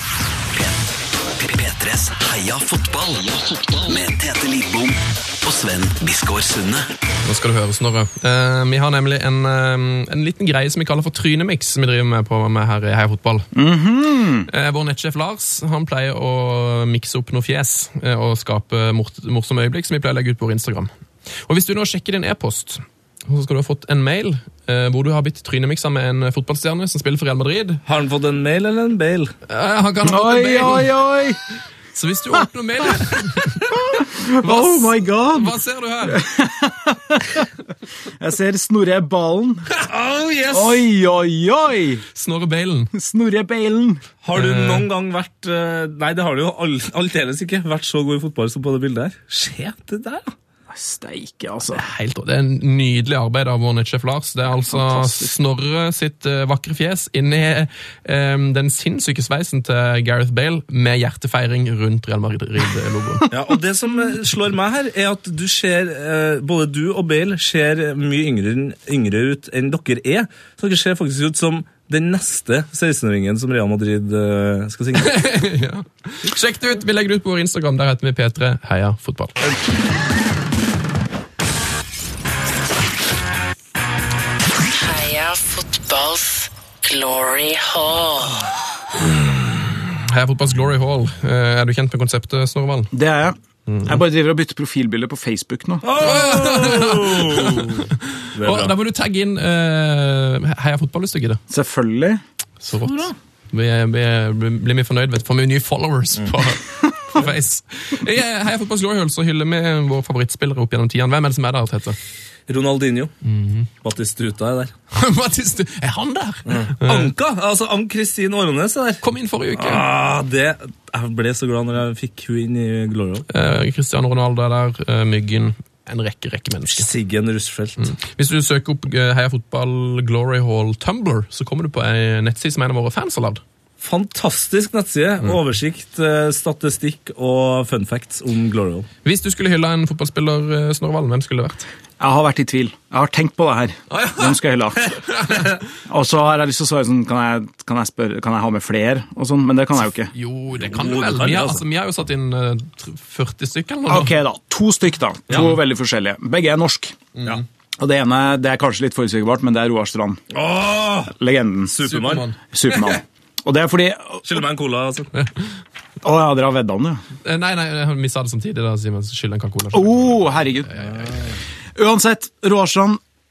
P3s Heia fotball. Heia fotball med Tete Lidbom og Sven Biskår Sunde. Nå skal du høre, Snorre. Eh, vi har nemlig en, eh, en liten greie som vi kaller for trynemix, som vi driver med, på, med her i Heia Fotball. Eh, vår nettsjef Lars han pleier å mikse opp noen fjes eh, og skape mort, morsomme øyeblikk, som vi pleier å legge ut på vår Instagram. Og Hvis du nå sjekker din e-post, så skal du ha fått en mail eh, hvor du har blitt trynemiksa med en fotballstjerne som spiller for Real Madrid. Har han fått en mail eller en bail? Eh, han kan ha fått en Oi, mail. oi, oi! Så hvis du åpner mailen hva, Oh my god! hva ser du her? Jeg ser Snorre Balen. Oh yes! Oi, oi, oi! Snorre Balen. Snorre Balen. Har du noen gang vært eh, Nei, det har du jo all- aldeles ikke. Vært så god i fotball som på det bildet her. Se det der, da! Steike, altså. Helt rå. Det er en nydelig arbeid av vår nettsjef Lars. Det er altså Snorre sitt eh, vakre fjes inni eh, den sinnssyke sveisen til Gareth Bale med hjertefeiring rundt Real Madrid-logoen. Ja, og det som eh, slår meg her, er at du ser eh, Både du og Bale ser mye yngre, yngre ut enn dere er. Så dere ser faktisk ut som den neste 16-åringen som Real Madrid eh, skal signere. ja. Sjekk det ut! Vi legger det ut på vår Instagram. Der heter vi P3 Heia Fotball. Heia fotballs glory hall. Heia Fotballs Glory Hall. Eh, Er du kjent med konseptet, Snorre Valen? Det er jeg. Jeg bare driver og bytter profilbilde på Facebook nå. Og Da må du tagge inn eh, Heia Fotball hvis du gidder. Selvfølgelig. Så rått. Vi, er- vi, er- blir mye fornøyd, vet du. Får vi nye followers på, på Face. I eh, Heia Fotballs Glory Hall så hyller vi våre favorittspillere opp gjennom tidene. Hvem er det som er der, Tete? Ronaldinho. Batistuta er der. Mathis, du- er han der? Mm. Anka! Altså Ann-Kristin Årenes er der. Kom inn forrige uke. Ah, det, jeg ble så glad når jeg fikk hun inn i Glory Hall. Eh, Cristiano Ronaldo er der. eh, Myggen. En rekke, rekke mennesker. Siggen Rushfeldt. Mm. Hvis du søker opp eh, Heia Fotball Glory Hall Tumblr, så kommer du på ei nettside som en av våre fans har lagd. Fantastisk nettside. Mm. Oversikt, eh, statistikk og fun facts om Glory Hall. Hvis du skulle hylla en fotballspiller, eh, Snorre Valen, hvem skulle det vært? Jeg har vært i tvil. Jeg har tenkt på det her. Hvem skal jeg hylle? Og så har jeg lyst til å svare sånn Kan jeg, kan jeg, spørre, kan jeg ha med flere? Og sånn, men det kan jeg jo ikke. Jo, det kan Jo, du det vel. kan du, Vi har, altså. altså, vi har jo satt inn eh, tr- 40 stykker. eller noe. Ok, da. To stykk, da. To veldig forskjellige. Begge er norsk. Og det ene det er kanskje litt forutsigbart, men det er Roar Strand. Legenden. Ah, Supermann. Supermann. Og det er fordi Å Skylder meg en cola. altså. ja, dere har vedda om det? ja. Eh, Nei, nei, vi sa det samtidig. da, Simon. Skyld en kalkula. Å, herregud. Uansett, Roar Strand